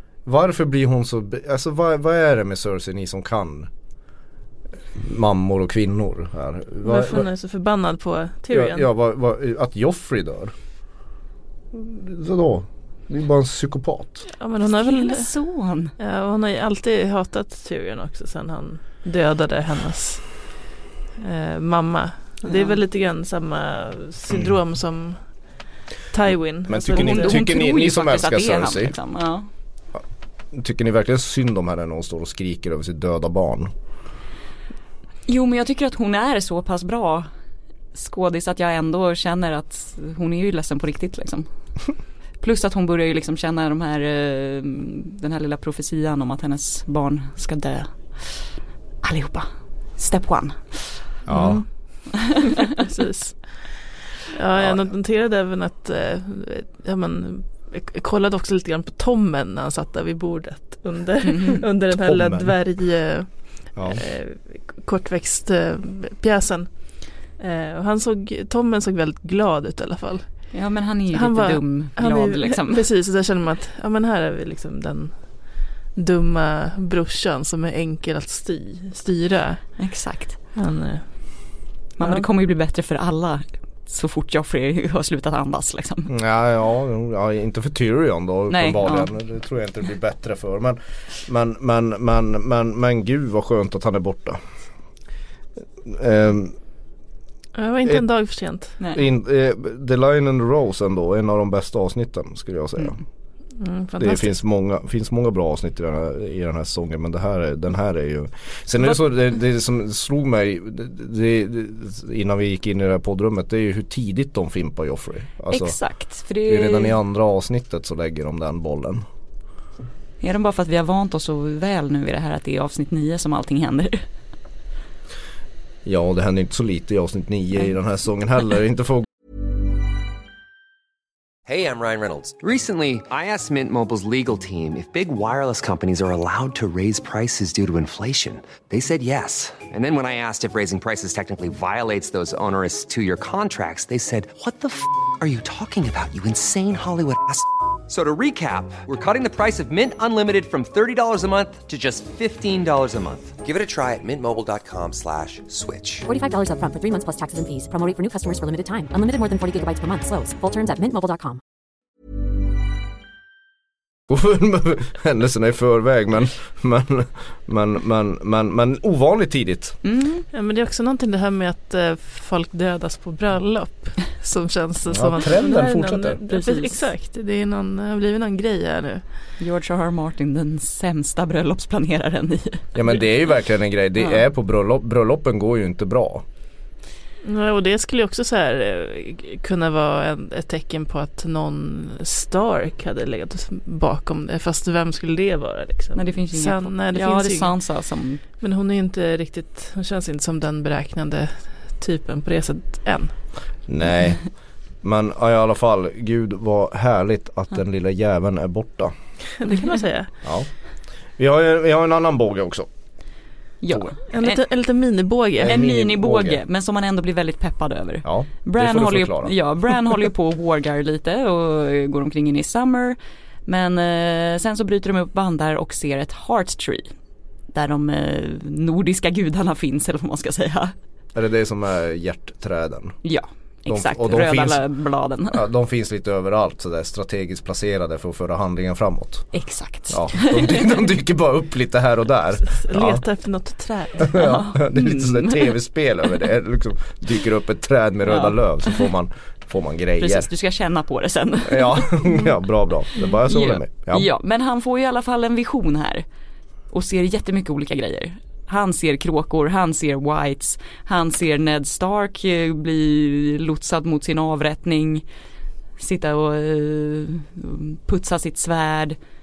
Varför blir hon så, alltså vad, vad är det med Cersei ni som kan mammor och kvinnor här? Vad- Varför hon är så förbannad på Ja, Tyrion. ja vad, vad, att Joffrey dör. Vadå? Det är bara en psykopat. Ja, men hon har väl son. Ja, och hon har ju alltid hatat Tyrion också sen han dödade hennes eh, mamma. Det är Ja. väl lite grann samma syndrom som Tywin. Men Alltså tycker ni- hon tycker tror ni ju som älskar Cersei? liksom. ja. Tycker ni verkligen synd om henne när hon står och skriker över sitt döda barn? Jo men jag tycker att hon är så pass bra skådis att jag ändå känner att hon är ju ledsen på riktigt liksom. Plus att hon börjar ju liksom känna de här, eh, den här lilla profetian om att hennes barn ska dö. Allihopa. Step one. Ja. Mm. Precis. Ja, jag noterade även att eh, ja, men, jag kollade också lite grann på Tommen när han satt där vid bordet under, Mm. under den här lilla dvärg eh, Ja. eh, kortväxt eh, pjäsen. Eh, och han såg, Tommen såg väldigt glad ut i alla fall. Ja men han är ju Han lite var- dum, glad är, liksom. Precis, och där känner man att ja, men här är vi liksom den dumma brorsan som är enkel att sty, styra. Exakt. Han, eh, Men Ja. det kommer ju bli bättre för alla så fort Joffrey har slutat andas liksom. Ja, ja, ja, inte för Tyrion då Nej, uppenbarligen. Det tror jag inte det blir bättre för. Men, men, men, men, men, men gud vad skönt att han är borta. Ehm, det var inte Eh, en dag för sent. Nej. in, eh, The Lion and the Rose ändå, en av de bästa avsnitten skulle jag säga. Mm. Mm, Det finns många, finns många bra avsnitt i den här, i den här säsongen men det här är, den här är ju Sen är det så, det, det som slog mig det, det, innan vi gick in i det här poddrummet det är ju hur tidigt de fimpar Joffrey. Alltså, Exakt. För det det är redan i andra avsnittet så lägger de den bollen. är det bara för att vi har vant oss så väl nu i det här att det är avsnitt 9 som allting händer. Ja och det händer inte så lite i avsnitt 9 i den här säsongen heller. inte för att Hey, I'm Ryan Reynolds. Recently, I asked Mint Mobile's legal team if big wireless companies are allowed to raise prices due to inflation. They said yes. And then when I asked if raising prices technically violates those onerous two year contracts, they said, What the f are you talking about, you insane Hollywood ass? So to recap, we're cutting the price of Mint Unlimited from $30 a month to just $15 a month. Give it a try at mintmobile.com slash switch. $45 upfront for three months plus taxes and fees. Promo rate for new customers for limited time. Unlimited more than 40 gigabytes per month. Slows. Full terms at mintmobile.com. händelserna i förväg men, men, men, men, men, men ovanligt tidigt. Mm. Ja, men det är också någonting det här med att eh, folk dödas på bröllop. Som känns Ja, som att trenden är fortsätter. Någon, Precis. Exakt, det är någon, det har blivit någon grej här nu. George R. R. Martin, den sämsta bröllopsplaneraren i Ja men det är ju verkligen en grej. Det Ja. är på bröllop, bröllopen går ju inte bra. Ja, och det skulle ju också så här, eh, kunna vara en, ett tecken på att någon Stark hade legat bakom det. Fast vem skulle det vara liksom? Nej det finns ju San, inga nej, det Ja finns det är Sansa som Men hon är inte riktigt, hon känns inte som den beräknande typen på det sättet än. Nej. Men ja, i alla fall, gud vad härligt att den lilla jäveln är borta. Det kan man säga. Ja. Vi har, ju- vi har en annan båge också. Ja, En liten, en liten minibåge. en minibåge. minibåge men som man ändå blir väldigt peppad över. Ja, det Bran får du håller, förklara. ju, ja, Bran håller ju på och wargar lite och går omkring in i Summer. Men eh, sen så bryter de upp bandar och ser ett Heart Tree. Där de eh, nordiska gudarna finns eller vad man ska säga. Är det det som är hjärtträden? Ja, De- exakt. och de Röda finns- bladen. De finns lite överallt sådär strategiskt placerade för att föra handlingen framåt. Exakt. Ja, de, de dyker bara upp lite här och där. Ja. Leta efter något träd. Ja, det är lite sådär tv-spel över det. Liksom dyker upp ett träd med röda Ja. löv så får man, får man grejer. Precis, du ska känna på det sen. Ja, ja, bra bra. Det bara jag som håller med. Ja. ja, men han får ju i alla fall en vision här. Och ser jättemycket olika grejer. Han ser kråkor, han ser whites, han ser Ned Stark eh, bli lotsad mot sin avrättning. Sitta och eh, putsa sitt svärd.